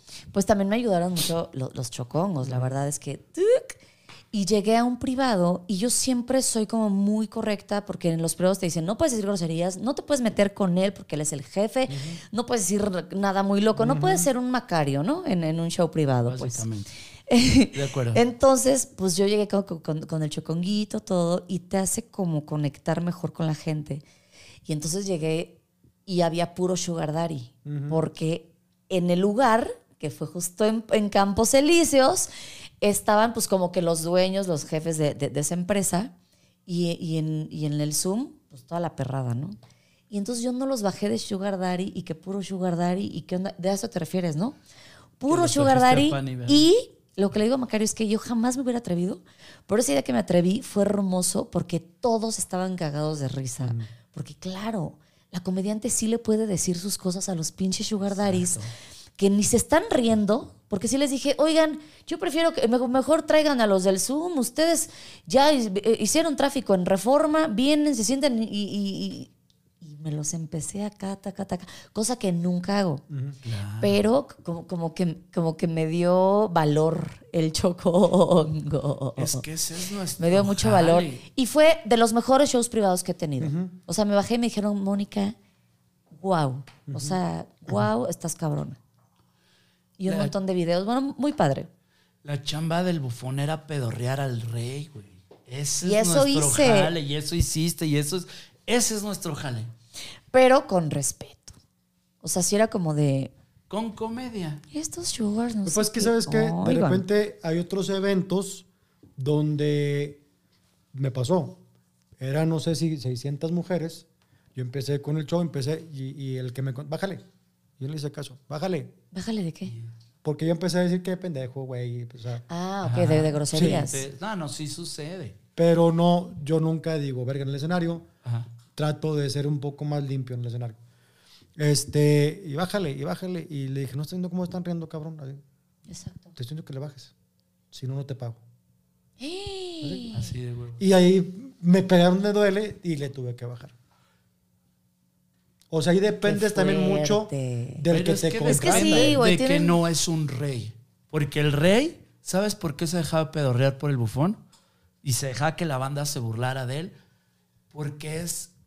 pues también me ayudaron mucho lo- los chocongos. La verdad es que. ¡tuc! Y llegué a un privado y yo siempre soy como muy correcta porque en los privados te dicen, no puedes decir groserías, no te puedes meter con él porque él es el jefe, no puedes decir nada muy loco, no puedes ser un macario, ¿no? En, en un show privado, pues. eh, Básicamente. De acuerdo. Entonces, pues yo llegué con, con- con el choconguito, todo, y te hace como conectar mejor con la gente. Y entonces llegué y había puro sugar daddy, porque en el lugar, que fue justo en, en Campos Elíseos, estaban pues como que los dueños, los jefes de, de- de esa empresa, y, y en, y en el Zoom, pues toda la perrada, ¿no? Y entonces yo no los bajé de sugar daddy y que puro sugar daddy y qué onda, de eso te refieres, ¿no? Puro los sugar trajiste a daddy Pan y Verga. y y lo que le digo a Macario es que yo jamás me hubiera atrevido, pero esa idea que me atreví fue hermoso porque todos estaban cagados de risa. Mm. Porque claro, la comediante sí le puede decir sus cosas a los pinches sugar daddies que ni se están riendo, porque sí les dije, oigan, yo prefiero que me- mejor traigan a los del Zoom, ustedes ya hi- eh, hicieron tráfico en reforma, vienen, se sienten y... y- y- y me los empecé acá, taca, taca, cosa que nunca hago. Pero como, como, que, como que me dio valor el chocongo. Es que ese es nuestro. me dio mucho valor. jale. Y fue de los mejores shows privados que he tenido. O sea, me bajé y me dijeron, Mónica, wow. O sea, wow, estás cabrona. Y un La- montón de videos. Bueno, muy padre. La chamba del bufón era pedorrear al rey, güey. Ese Y es eso nuestro hice. jale, y eso hiciste, y eso es. Ese es nuestro jale. Pero con respeto. O sea, si era como de, Con comedia. estos sugars no Pues sé es que sabes que de oigan". repente hay otros eventos donde me pasó. Eran, no sé si 600 mujeres. Yo empecé con el show, empecé y, y el que me. con- Bájale. Yo le hice caso. Bájale. Bájale de qué. Porque yo empecé a decir que pendejo, güey. o sea, Ah, ok, de, de groserías. Te- No, no, sí sucede. pero no, yo nunca digo verga en el escenario. Ajá. Trato de ser un poco más limpio en el escenario. Este, y bájale, y bájale. Y le dije, no estoy viendo cómo están riendo, cabrón. Así, Exacto. Te estoy diciendo que le bajes. Si no, no te pago. ¡Eh! Así de huevo. Y ahí me pegaron de duele y le tuve que bajar. O sea, ahí dependes también mucho fuerte. del que Pero te es que Es contrata. que sí, depende güey, de que tienen- no es un rey. Porque el rey, ¿sabes por qué se dejaba pedorrear por el bufón? Y se dejaba que la banda se burlara de él. Porque es.